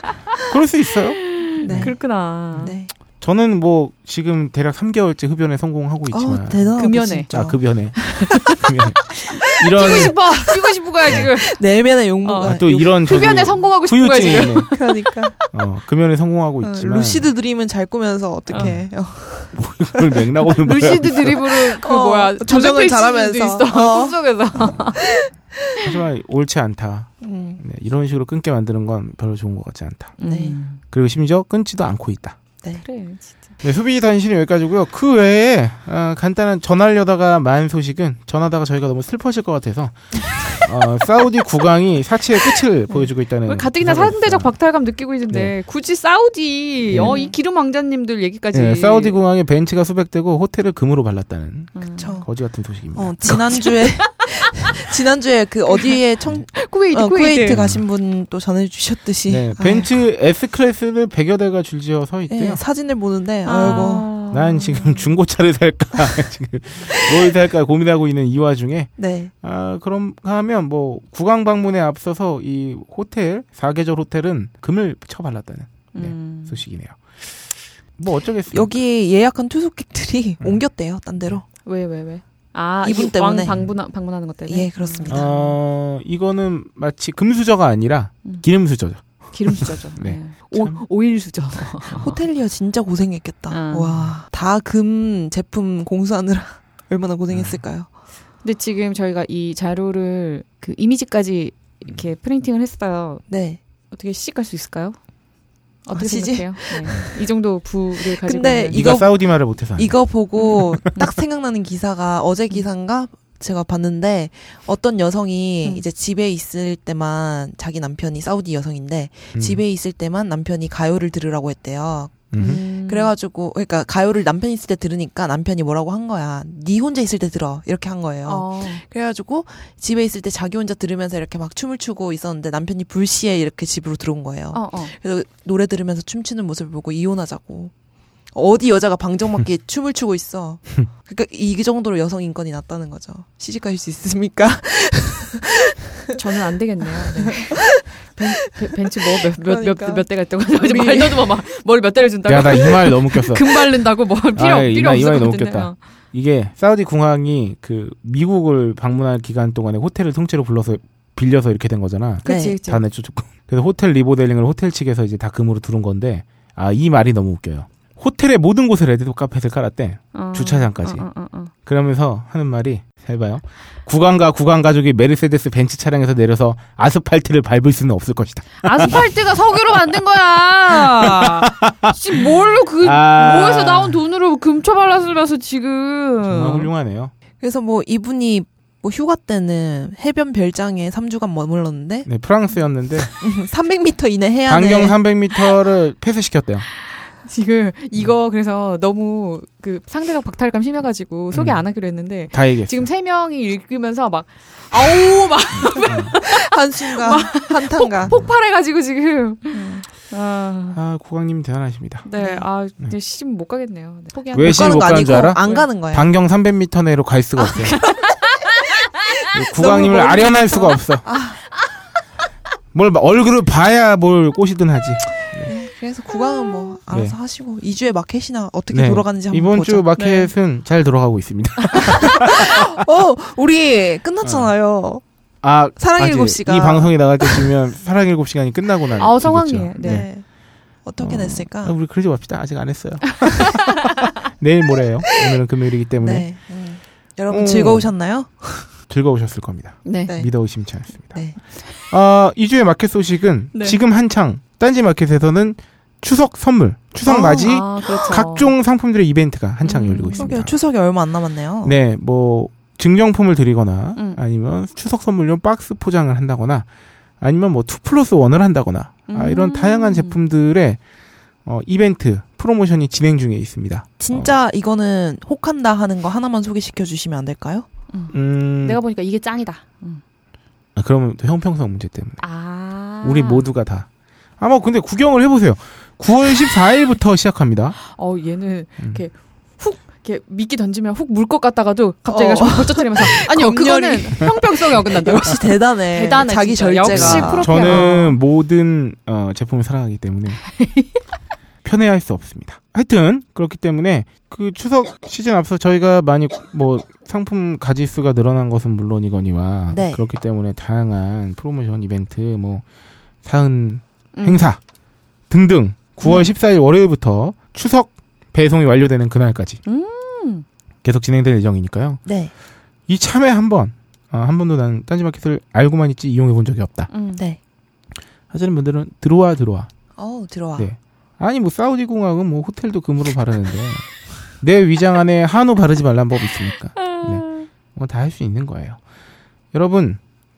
그럴 수 있어요. 네. 그렇구나. 음. 네. 저는 뭐 지금 대략 3개월째 흡연에 성공하고 있지만 어, 대단하다. 금연에. 진짜. 아, 급연에. 급연에. 이런 피고 싶어 피고 싶은 거야 지금. 내면의 용모가 아, 또 이런 네. 저기 흡연에 성공하고 싶은 거야 후유증이 지금. 아, 있네. 그러니까 어, 금연에 성공하고 어, 있지만 루시드 드림은 잘 꾸면서 어떻게 그걸 맥락으로 루시드 말하면서. 드리블은 그 어, 뭐야 조정을 조정을 잘하면서 잘하면서. 있어 어. 꿈속에서 하지만 옳지 않다. 음. 네, 이런 식으로 끊게 만드는 건 별로 좋은 것 같지 않다. 네. 음. 그리고 심지어 끊지도 않고 있다. 그래 진짜 네, 소비 단신이 여기까지고요. 그 외에 어, 간단한 전하려다가 만 소식은 전하다가 저희가 너무 슬퍼질 것 같아서 어, 사우디 국왕이 사치의 끝을 보여주고 있다는. 가뜩이나 기사가 상대적 있어요. 박탈감 느끼고 있는데 굳이 사우디 네. 어 이 기름 왕자님들 얘기까지 네, 사우디 국왕의 벤츠가 수백대고 호텔을 금으로 발랐다는 그쵸. 거지 같은 소식입니다. 어, 지난주에 지난주에 그 어디에 청 쿠웨이트 어, 쿠웨이트, 쿠웨이트 가신 분 또 전해 주셨듯이 아, 네, 벤츠 S 클래스를 100여 대가 줄지어 서 있대요. 예, 사진을 보는데 아이고 아. 난 지금 중고차를 살까 지금 뭘 살까 고민하고 있는 이 와중에 네. 아, 그럼 하면 뭐 국왕 방문에 앞서서 이 호텔 사계절 호텔은 금을 쳐발랐다는 음. 네. 소식이네요. 뭐 어쩌겠어요. 여기 예약한 투숙객들이 음. 옮겼대요. 딴 데로. 왜 왜 왜? 아 이분 이분 때문에 예, 때문에. 방문 방문하는 것 때문에. 아, 예, 그렇습니다. 어, 이거는 마치 금수저가 아니라 음. 기름수저죠. 기름 수저죠. 네. 네. 오, 참. 오일 수저. 호텔리어 진짜 고생했겠다. 음. 와, 다 금 제품 공수하느라 얼마나 고생했을까요? 근데 지금 저희가 이 자료를 그 이미지까지 음. 이렇게 프린팅을 했어요. 네. 어떻게 시집갈 수 있을까요? 어떻게 시집? 생각해요? 네. 이 정도 부를 가지고 근데 있는- 네가 이거- 사우디 말을 못해서 안 돼. 이거 보고 딱 생각나는 기사가 어제 기사인가 제가 봤는데 어떤 여성이 음. 이제 집에 있을 때만 자기 남편이 사우디 여성인데 음. 집에 있을 때만 남편이 가요를 들으라고 했대요. 음. 그래가지고 그러니까 가요를 남편이 있을 때 들으니까 남편이 뭐라고 한 거야. 네 혼자 있을 때 들어 이렇게 한 거예요. 어. 그래가지고 집에 있을 때 자기 혼자 들으면서 이렇게 막 춤을 추고 있었는데 남편이 불시에 이렇게 집으로 들어온 거예요. 어, 어. 그래서 노래 들으면서 춤추는 모습을 보고 이혼하자고. 어디 여자가 방정맞게 춤을 추고 있어. 그러니까 이 정도로 여성 인권이 낮다는 거죠. 시집 가실 수 있습니까? 저는 안 되겠네요. 네. 벤, 벤- 벤츠 뭐 몇 몇 몇 그러니까. 대가 있다고 하죠. 우리- 말도 마. 막 머리 몇 대를 준다고. 야, 나 이 말 너무 꼈어. 금 바른다고 뭐 필요 아, 이 필요 말- 이 없을 말이 것 너무 같은데. 웃겼다. 어. 이게 사우디 공항이 그 미국을 방문할 기간 동안에 호텔을 통째로 불러서 빌려서 이렇게 된 거잖아. 그치 네. 그치. 다 내쫓고. 그래서 호텔 리모델링을 호텔 측에서 이제 다 금으로 두른 건데 아 이 말이 너무 웃겨요. 호텔의 모든 곳에 레드도 카펫을 깔았대. 어. 주차장까지. 어, 어, 어, 어. 그러면서 하는 말이 해봐요. 구강과 구강 가족이 메르세데스 벤츠 차량에서 내려서 아스팔트를 밟을 수는 없을 것이다. 아스팔트가 석유로 만든 거야. 씨 뭘로 그 아. 뭐에서 나온 돈으로 금초 발라서 지금. 정말 훌륭하네요. 그래서 뭐 이분이 뭐 휴가 때는 해변 별장에 3주간 머물렀는데 네 프랑스였는데 300m 이내 해안에 반경 300m를 패스시켰대요. 지금 이거 그래서 너무 그 상대가 박탈감 심해가지고 소개 음. 안 하기로 했는데 다 얘기했어. 지금 세 명이 읽으면서 막 아우 막 음. 한순간 한탄간 폭발해가지고 지금. 음. 아. 아 구강님 대단하십니다. 네, 아, 근데 시집 못 가겠네요. 네, 포기한다. 왜 못 시집 가는 못 거 가는 아니고 줄 알아? 안 가는 거야. 반경 300m 내로 갈 수가 없어요. 구강님을 너무 아련할 수가 없어. 뭘 봐- 얼굴을 봐야 뭘 꼬시든 하지. 그래서 구강은 뭐 알아서 네. 하시고 2주에 마켓이나 어떻게 네. 돌아가는지 한번 이번 보죠. 네. 주 마켓은 잘 들어가고 있습니다. 어, 우리 끝났잖아요. 아 사랑 아직 일곱 시간. 이 방송이 나갈 때쯤이면 사랑 일곱 시간이 끝나고 나. 아, 성황리에. 네. 네. 어떻게 어, 냈을까? 아, 우리 그러지 맙시다. 아직 안 했어요. 내일 모레예요. 오늘은 금요일이기 때문에 네. 음. 여러분 음. 즐거우셨나요? 즐거우셨을 겁니다. 네. 네. 믿어 의심치 않습니다. 네. 아, 2주의 마켓 소식은 네. 지금 한창 딴지 마켓에서는 추석 선물, 추석 맞이 아, 그렇죠. 각종 상품들의 이벤트가 한창 음. 열리고 그러게요. 있습니다. 추석이 얼마 안 남았네요. 네, 뭐 증정품을 드리거나 음. 아니면 추석 선물용 박스 포장을 한다거나 아니면 뭐2 플러스 1을 한다거나 아, 이런 음. 다양한 제품들의 어, 이벤트 프로모션이 진행 중에 있습니다. 진짜 이거는 혹한다 하는 거 하나만 소개시켜 주시면 안 될까요? 음, 내가 보니까 이게 짱이다. 아, 그러면 또 형평성 문제 때문에. 아. 우리 모두가 다. 아마 근데 구경을 해보세요. 9월 14일부터 시작합니다. 어, 얘는 음. 이렇게 훅 이렇게 미끼 던지면 훅 물 것 같다가도 갑자기 어. 어. 버텨트리면서 아니요, 검열이. 그거는 형평성에 어긋난다. 역시 대단해. 대단해, 자기 진짜. 절제가. 역시 프로- 프로필. 저는 모든 어, 제품을 사랑하기 때문에 편애할 수 없습니다. 하여튼 그렇기 때문에 그 추석 시즌 앞서 저희가 많이 뭐 상품 가지 수가 늘어난 것은 물론이거니와 네. 그렇기 때문에 다양한 프로모션 이벤트 뭐 사은 음. 행사 등등 9월 14일 월요일부터 추석 배송이 완료되는 그날까지 음. 계속 진행될 예정이니까요. 네. 이 참에 한번 아, 한 번도 난 딴지마켓을 알고만 있지 이용해 본 적이 없다 음. 네. 하시는 분들은 들어와 들어와 어우, 들어와. 네. 아니 뭐 사우디 공항은 뭐 호텔도 금으로 바르는데 내 위장 안에 한우 바르지 말란 법이 있으니까 네. 뭐다 할 수 있는 거예요 여러분